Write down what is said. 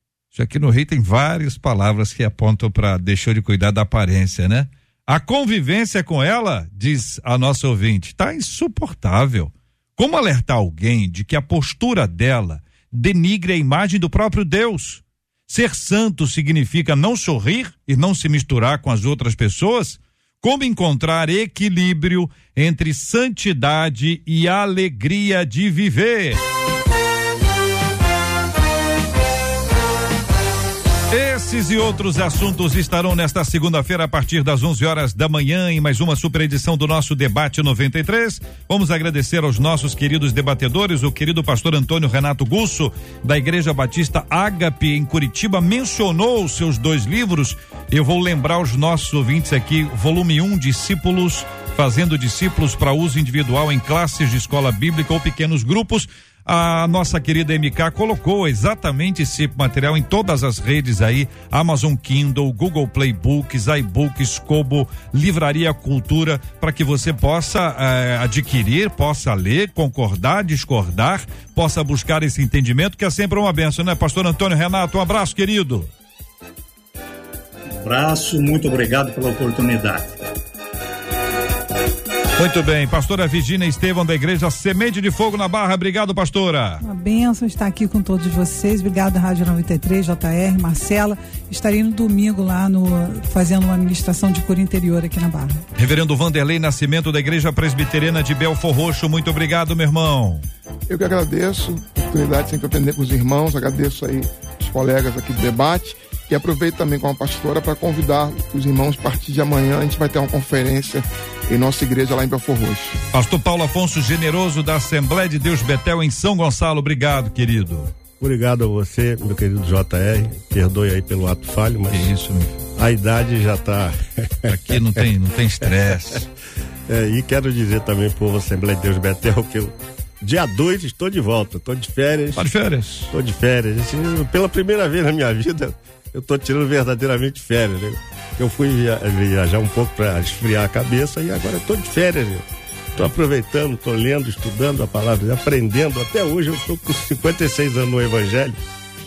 Isso aqui no Rio tem várias palavras que apontam para deixou de cuidar da aparência, né? A convivência com ela, diz a nossa ouvinte, tá insuportável. Como alertar alguém de que a postura dela denigre a imagem do próprio Deus? Ser santo significa não sorrir e não se misturar com as outras pessoas? Como encontrar equilíbrio entre santidade e alegria de viver? Esses e outros assuntos estarão nesta segunda-feira a partir das 11 horas da manhã em mais uma super edição do nosso debate 93. Vamos agradecer aos nossos queridos debatedores, o querido pastor Antônio Renato Gusso da Igreja Batista Ágape em Curitiba mencionou os seus dois livros. Eu vou lembrar os nossos ouvintes aqui, volume 1, um, discípulos fazendo discípulos para uso individual em classes de escola bíblica ou pequenos grupos a nossa querida MK colocou exatamente esse material em todas as redes aí, Amazon Kindle, Google Play Books, iBooks, Kobo, Livraria Cultura, para que você possa eh, adquirir, possa ler, concordar, discordar, possa buscar esse entendimento, que é sempre uma benção, né? Pastor Antônio Renato, um abraço, querido. Um abraço, muito obrigado pela oportunidade. Muito bem, pastora Virginia Estevão da igreja Semente de Fogo na Barra, obrigado pastora. Uma bênção estar aqui com todos vocês, obrigado Rádio 93, JR, Marcela, estarei no domingo lá no, fazendo uma administração de cor interior aqui na Barra. Reverendo Vanderlei Nascimento da igreja presbiteriana de Belfor Roxo, muito obrigado meu irmão. Eu que agradeço, a oportunidade sempre aprender com os irmãos, agradeço aí os colegas aqui do debate e aproveito também com a pastora para convidar os irmãos a partir de amanhã, a gente vai ter uma conferência em nossa igreja lá em Belfor Roxo. Pastor Paulo Afonso Generoso da Assembleia de Deus Betel em São Gonçalo, obrigado, querido. Obrigado a você, meu querido JR. Perdoe aí pelo ato falho, mas que isso, meu a idade já está. Aqui não tem, não tem estresse. é, e quero dizer também povo Assembleia de Deus Betel que eu dia 2 estou de volta, estou de férias. Tá de férias? Estou de férias. Assim, pela primeira vez na minha vida, eu estou tirando verdadeiramente férias. Né? Eu fui via viajar um pouco para esfriar a cabeça e agora estou de férias. Estou aproveitando, estou lendo, estudando a palavra, aprendendo. Até hoje eu estou com 56 anos no Evangelho